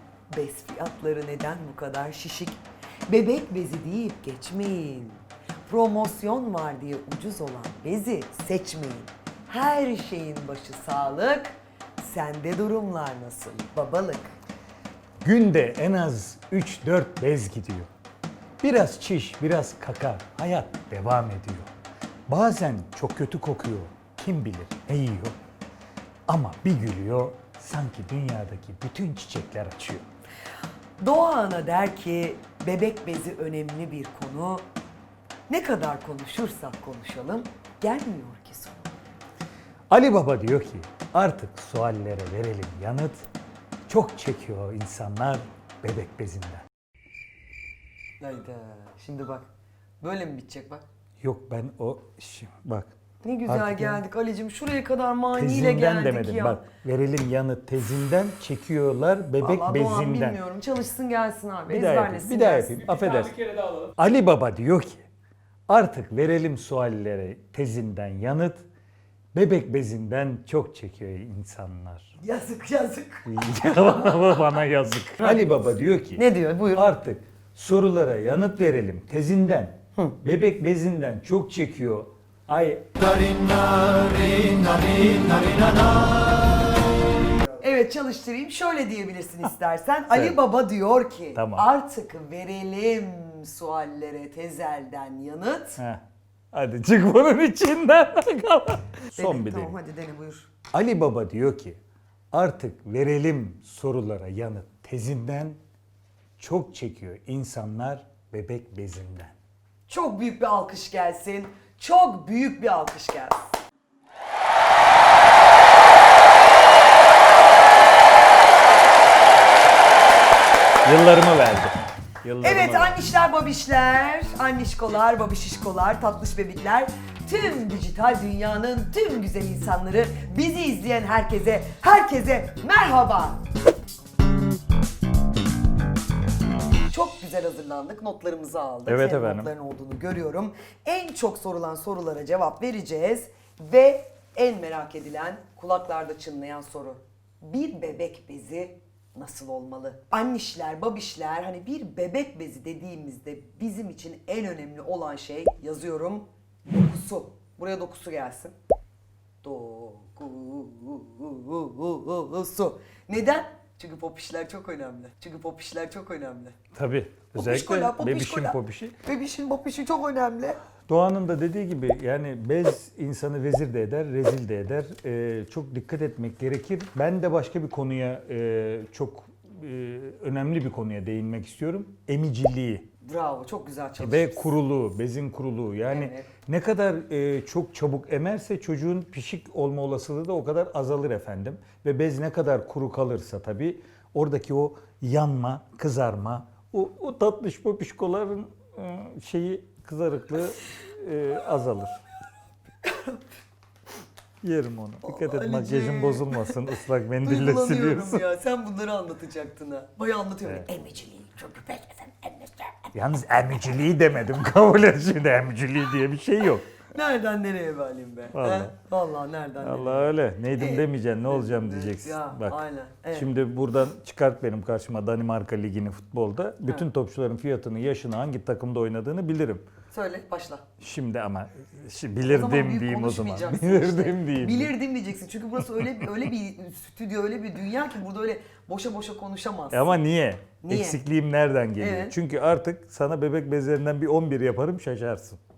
bez fiyatları neden bu kadar şişik? Bebek bezi deyip geçmeyin. Promosyon var diye ucuz olan bezi seçmeyin. Her şeyin başı sağlık. Sende durumlar nasıl babalık? Günde en az 3-4 bez gidiyor. Biraz çiş, biraz kaka, hayat devam ediyor. Bazen çok kötü kokuyor, kim bilir ne yiyor. Ama bir gülüyor, sanki dünyadaki bütün çiçekler açıyor. Doğa Ana der ki bebek bezi önemli bir konu. Ne kadar konuşursak konuşalım gelmiyor ki sonu. Ali Baba diyor ki artık suallere verelim yanıt. Çok çekiyor insanlar bebek bezinden. Hayda şimdi bak böyle mi bitecek bak. Yok ben o bak Ne güzel Artık geldik Ali'cim şuraya kadar maniyle tezinden geldik demedim ya. bak verelim yanıt tezinden çekiyorlar bebek Vallahi Doğan bezinden. bilmiyorum çalışsın gelsin abi Bir daha yapayım, bir daha gelsin. yapayım. Affedersin. Ali Baba diyor ki artık verelim suallere tezinden yanıt. Bebek bezinden çok çekiyor insanlar. Yazık yazık. Bana bana yazık. Ali Baba diyor ki Ne diyor buyur. artık sorulara yanıt verelim tezinden. Bebek bezinden çok çekiyor. Ay Evet çalıştırayım şöyle diyebilirsin istersen. Ali Baba diyor ki Tamam. artık verelim suallere tezelden yanıt. heh, hadi çık bunun içinden. Son Dene, bir Tamam deneyim. hadi dene buyur. Ali Baba diyor ki artık verelim sorulara yanıt tezinden çok çekiyor insanlar bebek bezinden. Çok büyük bir alkış gelsin. Çok büyük bir alkış gelsin. Yıllarımı verdi. Yıllarımı Evet verdi. annişler babişler, annişkolar, babişişkolar, tatlış bebekler, tüm dijital dünyanın tüm güzel insanları, bizi izleyen herkese, herkese merhaba. Çok güzel hazırlandık, notlarımızı aldık. Evet Senin efendim. notların olduğunu görüyorum. En çok sorulan sorulara cevap vereceğiz ve en merak edilen, kulaklarda çınlayan soru. Bir bebek bezi nasıl olmalı? Annişler, babişler hani bir bebek bezi dediğimizde bizim için en önemli olan şey yazıyorum dokusu. Buraya dokusu gelsin. Dokusu. Neden? Çünkü popişler çok önemli. Çünkü popişler çok önemli. Tabii. Özellikle Popişkola, bebişin popişi. Bebişin popişi çok önemli. Doğan'ın da dediği gibi yani bez insanı vezir de eder, rezil de eder. Ee, çok dikkat etmek gerekir. Ben de başka bir konuya e, çok e, önemli bir konuya değinmek istiyorum. Emiciliği. Bravo, çok güzel çalışmışsın. Ve kuruluğu, bezin kuruluğu. Yani Evet. ne kadar e, çok çabuk emerse çocuğun pişik olma olasılığı da o kadar azalır efendim. Ve bez ne kadar kuru kalırsa tabii oradaki o yanma, kızarma, o, o tatlış popişkoların e, şeyi kızarıklığı e, azalır. Yerim onu. Dikkat et makyajın bozulmasın. ıslak mendille siliyorsun. ya. Sen bunları anlatacaktın ha. Bayağı anlatıyorum. Evet. Emiciliği, emmişler. Yalnız emiciliği demedim. Kabul et şimdi emiciliği diye bir şey yok. Nereden nereye be Halim be? Vallahi. He? Vallahi nereden Allah nereye? öyle. Neydim Evet. demeyeceksin. Ne olacağım Evet, diyeceksin. ya, Bak. aynen, evet. Şimdi buradan çıkart benim karşıma Danimarka Ligi'ni futbolda. Bütün topçuların fiyatını, yaşını, hangi takımda oynadığını bilirim. Söyle, başla. Şimdi ama şi- O zaman bilirdim diyeyim o zaman. Bilirdim işte. diyeyim. Bilirdim diyeceksin. Çünkü burası öyle bir, öyle bir stüdyo, öyle bir dünya ki burada öyle boşa boşa konuşamazsın. Ama niye? Niye? Eksikliğim nereden geliyor? Evet. Çünkü artık sana bebek bezlerinden bir 11 yaparım şaşarsın.